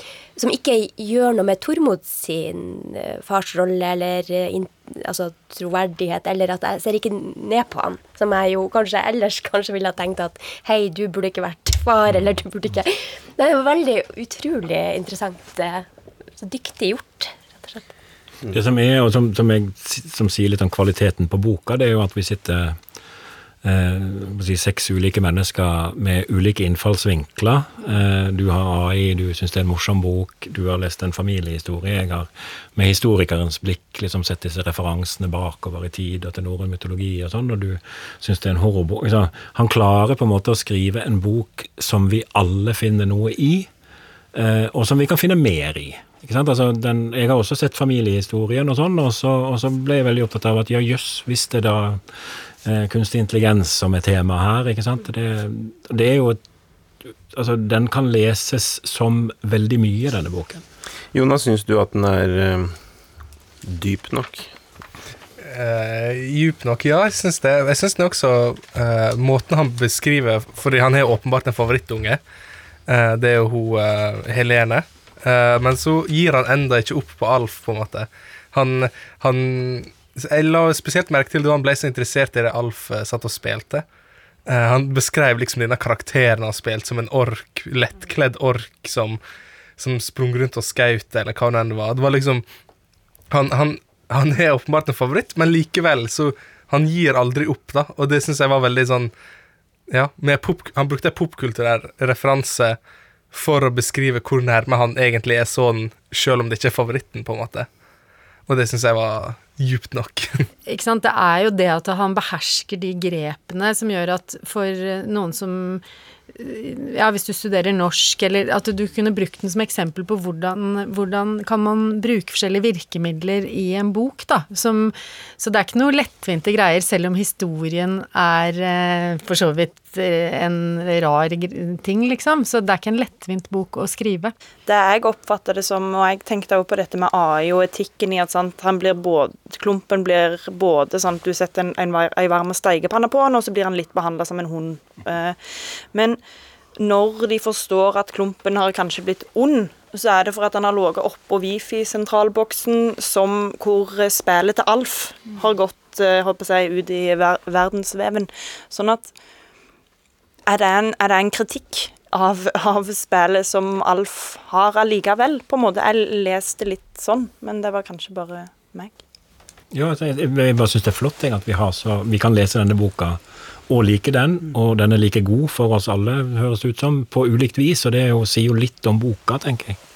som ikke gjør noe med Tormod sin fars farsrolle eller altså, troverdighet, eller at jeg ser ikke ned på han, som jeg jo kanskje ellers kanskje ville ha tenkt at hei, du burde ikke vært far, eller du burde ikke Det er jo veldig utrolig interessant. Uh, så dyktig gjort, rett og slett. Det som er, og som, som, jeg, som sier litt om kvaliteten på boka, det er jo at vi sitter eh, seks ulike mennesker med ulike innfallsvinkler. Eh, du har AI, du syns det er en morsom bok, du har lest en familiehistorie. Jeg har med historikerens blikk liksom sett disse referansene bakover i tid og til norrøn mytologi og sånn, og du syns det er en horrorbok. Altså, han klarer på en måte å skrive en bok som vi alle finner noe i, eh, og som vi kan finne mer i. Altså, den, jeg har også sett familiehistorien og sånn, og så, og så ble jeg veldig opptatt av at ja, jøss, hvis det da eh, kunstig intelligens som er tema her. ikke sant? Det, det, er jo et Altså, den kan leses som veldig mye, denne boken. Jonas, syns du at den er eh, dyp nok? Uh, djup nok, ja. Jeg syns det. Jeg syns den også uh, Måten han beskriver Fordi han er åpenbart en favorittunge. Uh, det er jo hun Helene. men så gir han enda ikke opp på Alf, på en måte. Han, han jeg la spesielt merke til da han ble så interessert i det Alf uh, satt og spilte. Uh, han beskrev liksom denne karakteren han spilte, som en ork, lettkledd ork som, som sprang rundt og skjøt, eller hva det enn var. Det var liksom han, han, han, er åpenbart en favoritt, men likevel så Han gir aldri opp, da, og det syns jeg var veldig sånn Ja, pop, han brukte popkulturell referanse for å beskrive hvor nærme han egentlig er sånn, sjøl om det ikke er favoritten, på en måte. Og det syns jeg var djupt nok. Ikke sant. Det er jo det at han behersker de grepene som gjør at for noen som ja, hvis du studerer norsk, eller at du kunne brukt den som eksempel på hvordan, hvordan kan man bruke forskjellige virkemidler i en bok, da. Som, så det er ikke noe lettvinte greier, selv om historien er eh, for så vidt eh, en rar ting, liksom. Så det er ikke en lettvint bok å skrive. Det jeg oppfatter det som, og jeg tenkte også på dette med AI og etikken i at sant, blir både, klumpen blir både sånn du setter en, en varm steigepanne på han, og så blir han litt behandla som en hund. Eh, men når de forstår at klumpen har kanskje blitt ond, så er det for at han har ligget oppå Wifi-sentralboksen hvor spillet til Alf har gått håper å si, ut i ver verdensveven. Sånn at er det en, er det en kritikk av, av, spillet som Alf har allikevel, på en måte? Jeg leste litt sånn, men det var kanskje bare meg. Ja, altså, jeg, jeg bare syns det er flott at vi, så, vi kan lese denne boka og like den, og den er like god for oss alle, høres det ut som, på ulikt vis. Og det jo, sier jo litt om boka, tenker jeg.